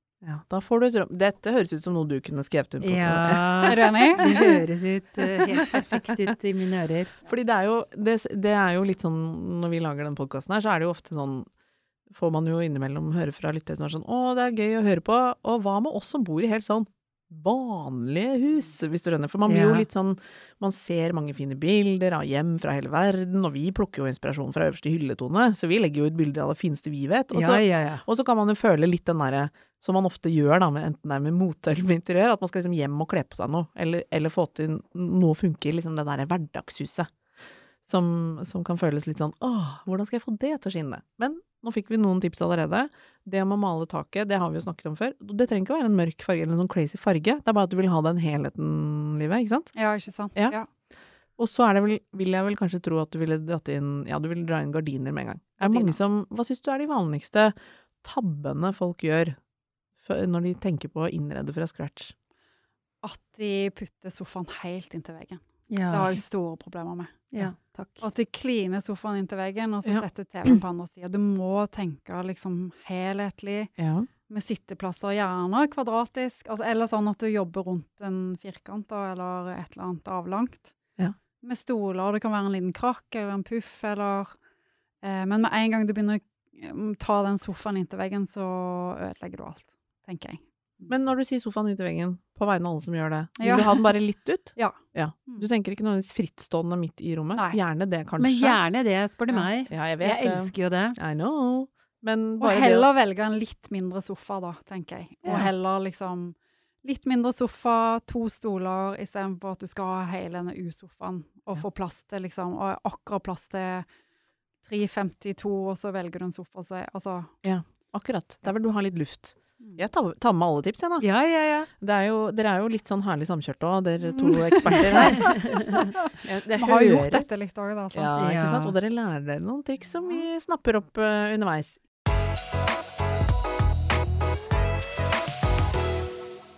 Ja, da får du et rom. Dette høres ut som noe du kunne skrevet under på. Tone. Ja. Er du enig? Det høres ut eh, helt perfekt ut i mine ører. Fordi det er jo, det, det er jo litt sånn, når vi lager den podkasten her, så er det jo ofte sånn Får man jo innimellom høre fra lyttere som er sånn 'Å, det er gøy å høre på', og hva med oss som bor i helt sånn vanlige hus, hvis du skjønner? For man blir jo Ja. litt sånn Man ser mange fine bilder av hjem fra hele verden, og vi plukker jo inspirasjon fra øverste hylletone, så vi legger jo ut bilder av det fineste vi vet. Og så Ja, ja, ja. og så kan man jo føle litt den derre som man ofte gjør, da, med, enten det er med mote eller med interiør, at man skal liksom hjem og kle på seg noe, eller, eller få til noe funker, liksom det derre hverdagshuset. Som, som kan føles litt sånn åh, hvordan skal jeg få det til å skinne? Men nå fikk vi noen tips allerede. Det med å male taket, det har vi jo snakket om før. Det trenger ikke være en mørk farge eller en sånn crazy farge, det er bare at du vil ha den helheten, livet, ikke sant? Ja, ikke sant? Ja. Og så er det vel, vil jeg vel kanskje tro at du ville dratt inn Ja, du ville dra inn gardiner med en gang. Er det Gardiner. mange som Hva syns du er de vanligste tabbene folk gjør f- når de tenker på å innrede fra scratch? at de putter sofaen helt inntil veggen. Ja. Det har jeg store problemer med. ja, takk. At de kliner sofaen inntil veggen, og så Ja. setter TV-en på andre sida. Du må tenke liksom helhetlig, Ja. med sitteplasser, gjerne kvadratisk, altså, eller sånn at du jobber rundt en firkant da, eller et eller annet avlangt. Ja. Med stoler, det kan være en liten krakk eller en puff, eller eh, Men med en gang du begynner å eh, ta den sofaen inntil veggen, så ødelegger du alt, tenker jeg. Men når du sier sofaen inntil veggen, på vegne av alle som gjør det, vil Ja. du ha den bare litt ut? Ja. Mm. Du tenker ikke nødvendigvis frittstående midt i rommet? Nei. Gjerne det, kanskje? Men gjerne det, spør du Ja. meg. eh, Ja, jeg vet Jeg elsker jo det. det. I know. Men Og bare det å heller velge en litt mindre sofa, da, tenker jeg. Og Ja. heller liksom litt mindre sofa, to stoler, istedenfor at du skal ha hele denne U-sofaen og få plass til liksom Og akkurat plass til 3,52, og så velger du en sofa, så er- altså Akkurat. Der vil du ha litt luft. Mm. Jeg tar, tar med alle tips, jeg, da. Ja, ja, ja. Det er jo, dere er jo litt sånn herlig samkjørte òg, dere to eksperter her. Jeg, jeg Vi har jo Mm. hører- gjort dette litt òg, da. sant? Ja, ikke Ja. sant? Og dere lærer dere noen triks som vi snapper opp eh, underveis.